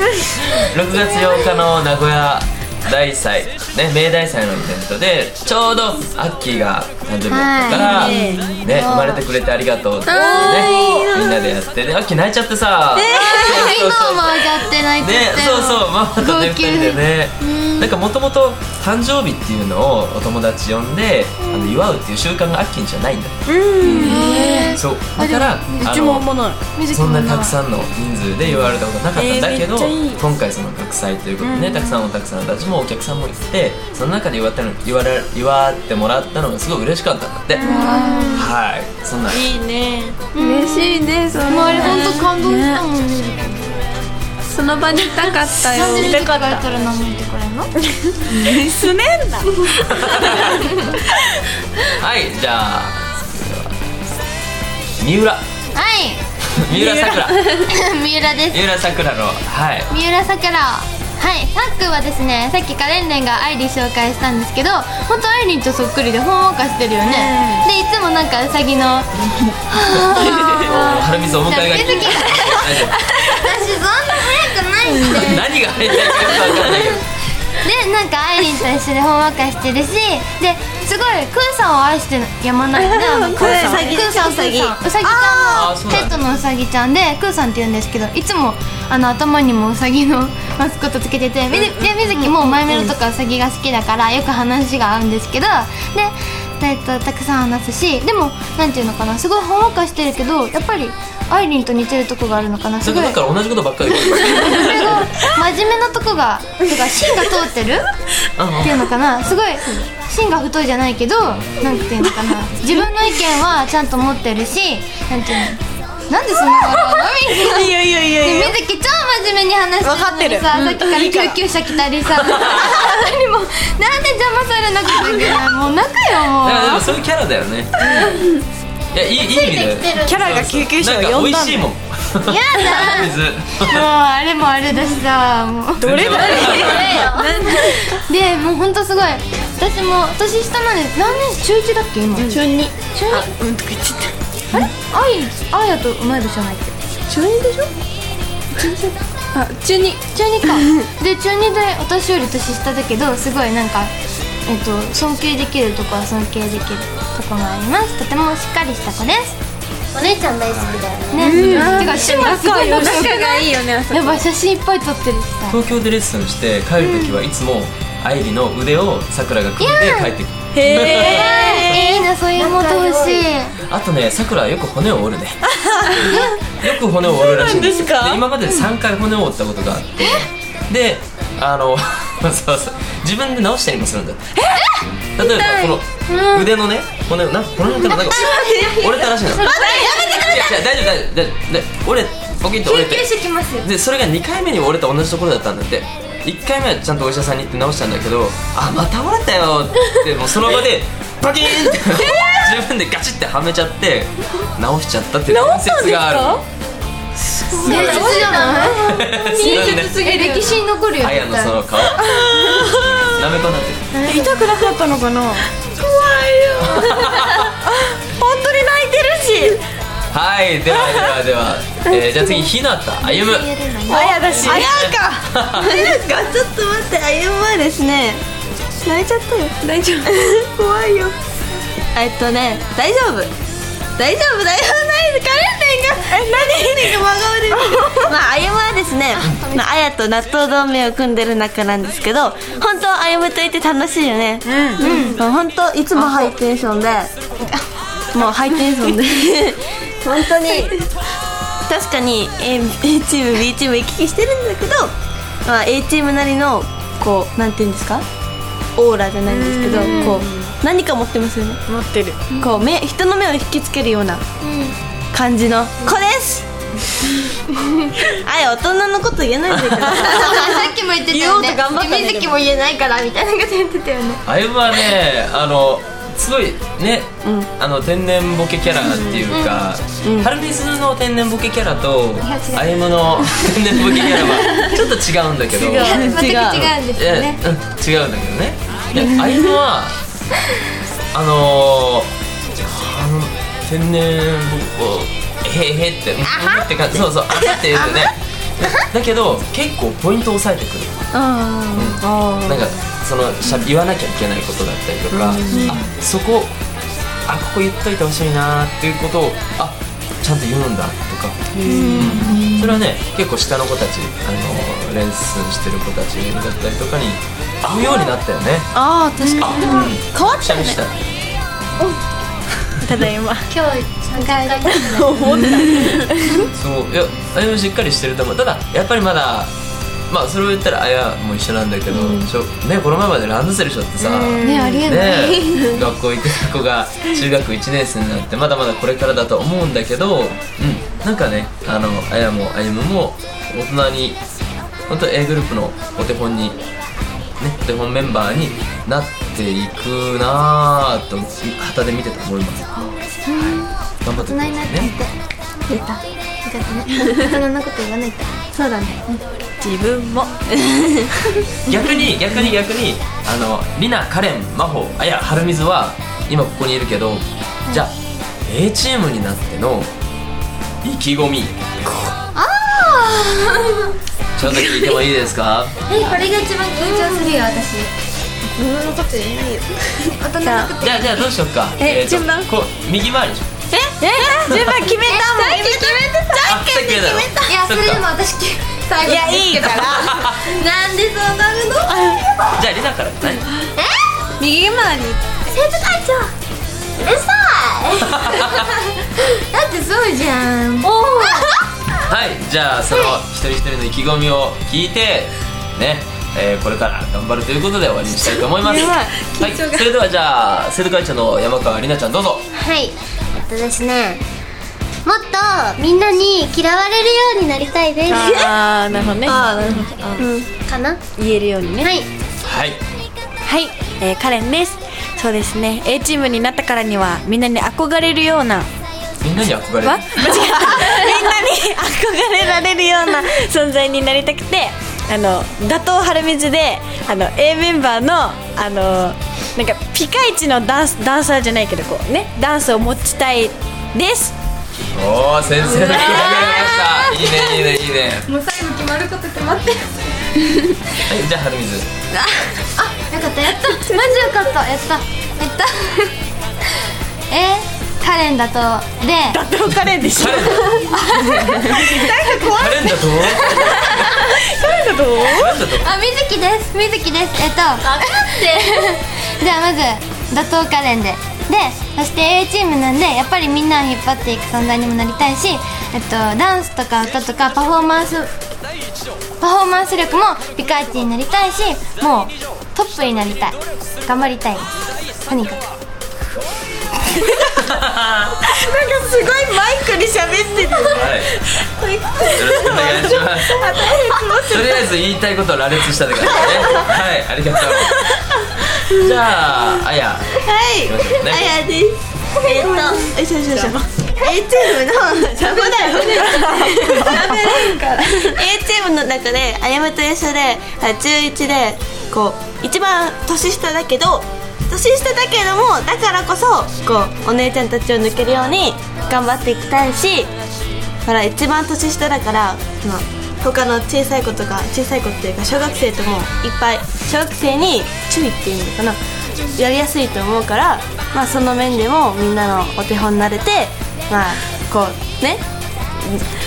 6月8日の名古屋大祭ね明大祭のイベントでちょうどアッキーが誕生日だったからね生まれてくれてありがとうってねみんなでやってねアッキー泣いちゃってさそうそうそうマージャって泣いてねたよそうそうママとね2人でねなんかもともと誕生日っていうのをお友達呼んで、あの祝うっていう習慣がアッキーにじゃないんだってそうだからあのもないそんなにたくさんの人数で言われたことなかったんだけど、えーめっちゃいい今回その学祭ということでね、たくさんお客さんたちもお客さんもいててその中で祝ったの祝われ祝ってもらったのがすごい嬉しかったんだってはいそんないいね嬉しいねそれもうあれ本当感動したもんねその場にいたかったよ30とかがやったら何も言ってくれん のすねんだはいじゃあそれでははい三浦三浦さくら三浦です三浦さくらのはい三浦さくらはいさっくんはですねさっきカレンレンがアイリー紹介したんですけど本当アイリーとそっくりでほんわかしてるよね、でいつもなんかウサギのお春水お迎えが来て好き好き大丈私そんな早くないんで夫何が早いかよくわかんないけどでなんかアイリンと一緒でほんわかしてるしですごいクーさんを愛してやまないねあの クーさんうさぎクーさうんさぎクーさんうさぎちあーあーゃんそのうなペんだットのうさぎちゃんでクーさんって言うんですけどいつもあの頭にもうさぎのマスコットつけててみずでみずきもマイメロとかうさぎが好きだからよく話が合うんですけどでえっとたくさん話すしでもなんていうのかなすごいほんわかしてるけどやっぱりアイリンと似てるとこがあるのかなそすれごいだから同じことばっかり言ってる真面目なとこがてか芯が通ってるっていうのかなすごい芯が太いじゃないけどなんていうのかな自分の意見はちゃんと持ってるしなんていうのなんでそんな笑うのみんな。いやいやいやいやねみずき超真面目に話してるのにさ、さっきから救急車来たりさ、何もなんで邪魔されなくちゃいけない、もう泣くよもう。いやでもそういうキャラだよねいやいいいい意味だよねキャラが救急車をなんか呼美んだ味んだしいよもんやだ、水もうあれもあれだしさ、もう。どれだでもう本当すごい私も年下なんです何年中1だっけ今、中2中2あうんとか言っちゃったあれあいあやと同い年じゃないっけ中二でしょあ中二中2かで中2で私より年下だけどすごいなんかえっと尊敬できるとこは尊敬できるとこがありますとてもしっかりした子ですお姉ちゃん大好きだよねね、てか趣味がすごい仲仲がいいよねあそこやばい写真いっぱい撮ってるしさ 東京でレッスンして帰る時はいつも愛梨の腕をさくらが組んで帰ってくるへええー、いいなそういう妹欲しいあとねさくらはよく骨を折るねよく骨を折るらしそいんうなんですか今まで3回骨を折ったことがあってであの そうそう自分で直したりもするんだって例えばこの腕のね骨をなんかこの辺からなんか折れたらしいの待ってやめてくださいや大丈夫大丈夫大丈夫で折れポキッと折れてきますよでそれが2回目に折れた同じところだったんだって1回目はちゃんとお医者さんに行って直したんだけどあまた折れたよってもうその 場でバキーンって自分でガチってはめちゃって直しちゃったっていう伝説がある伝説じゃないすごいねえ歴史に残るよあやのその 顔なめこになってる痛くなかったのかな怖いよ本当に泣いてるしはいではではでは、えーじゃあ次日向歩むあやだしあやか なんかちょっと待ってあゆむはですね泣いちゃったよ大丈 夫怖いよえっとね大丈夫大丈夫大丈夫ないカレンデンがえ何が真 顔でまああゆむはですねまああやと納豆同盟を組んでる仲なんですけど本当あゆむといて楽しいよねうん、まあ本当いつもハイテンションでもうハイテンシ ョンで本当に確かに A, A チーム B チーム行き来してるんだけど、まあ、A チームなりのこうなんていうんですかオーラじゃないんですけどこう何か持ってますよね持ってるこう目人の目を引きつけるような感じの子です、あい大人のこと言えないんだけどさっきも言ってたよね言おうと頑張ったんだけどで水木も言えないからみたいなこと言ってたよね歩むはねあのすごいね、あの天然ボケキャラっていうか、ハルミスの天然ボケキャラと歩むの 天然ボケキャラはちょっと違うんだけど全く違うんですよねえうん違うんだけどねで歩むはあのー、あの天然ボケへへってうんって感じそうそうあはって言うよねだけど結構ポイントを押さえてくるなんかそのしゃ言わなきゃいけないことだったりとか、あそこあここ言っといてほしいなっていうことをあちゃんと言うんだとか、うんそれはね結構下の子たちあのレッスンしてる子たちだったりとかに言うようになったよねああ確かあ、うん、変わったよねしたにただいま今日3回だけそういやあれもしっかりしてると思うただやっぱりまだまあそれを言ったらあやも一緒なんだけど、しょね、この前までランドセルしょってさ、ねありえない、ね、学校行く子が中学1年生になってまだまだこれからだと思うんだけど、うん、なんかねあのあやもあゆむも大人に本当 A グループのお手本に、ね、お手本メンバーになっていくなぁと旗で見てて思います、はい、頑張ってくだ大さい人になってね出た出たね大人のこと言わないとそうだね自分も逆に逆に逆にあのリナカレン真帆あや春水は今ここにいるけど、じゃあ A チームになっての意気込みちょっと聞いてもいいです かえこれが一番緊張するよ私大人のこと言えないよ大人のことじゃあじゃあどうしよっかえーと順番こう右回りじえ順番決めたもんゃんあさっき決めたいやそれでも私最後にいいからなんでそうなるのじゃあリナからね右回り生徒会長うるさいだってそうじゃんおおはいじゃあその一人一人の意気込みを聞いてねえーこれから頑張るということで終わりにしたいと思います。はい、それではじゃあ生徒会長の山川里奈ちゃんどうぞ。はいえっとですねもっとみんなに嫌われるようになりたいですあーなるほどねかな言えるようにねはいはい。はい、えーカレンですそうですね A チームになったからにはみんなに憧れるようなみんなに憧れるわ間違 えたみんなに憧れられるような存在になりたくてあの打倒春水であの A メンバーのあのなんかピカイチのダンスダンサーじゃないけどこうねダンスを持ちたいですおお先生の気になりましたいいねいいねいいねもう最後決まること決まってはいじゃあ春水あよかったやったマジよかったやったやったえカレンだとで打倒カレンでしょカレンだカレンだとカレンだとあ、みずきです。みずきです。えっと。って。 じゃあ、まず、打倒カレンで。で、そして A チームなんで、やっぱりみんなを引っ張っていく存在にもなりたいし、えっと、ダンスとか歌とかパフォーマンス、パフォーマンス力もピカイチになりたいし、もうトップになりたい。頑張りたいです。とにかく。すごいマイクに喋ってるはい よろしくお願いしますとりあえず言いたいことを羅列したって感じねはいありがと うじゃああやはいきましょうねやですえっとよいしょよいしょよいしょ A チームのダメだよダメだから A チームの中であやむと一緒であ中1でこう一番年下だけど年下だけどもだからこそこうお姉ちゃんたちを抜けるように頑張っていきたいしほら一番年下だからその他の小さい子とか小さい子っていうか小学生ともいっぱい小学生に注意っていうのかなやりやすいと思うから、まあ、その面でもみんなのお手本になれてまあこうね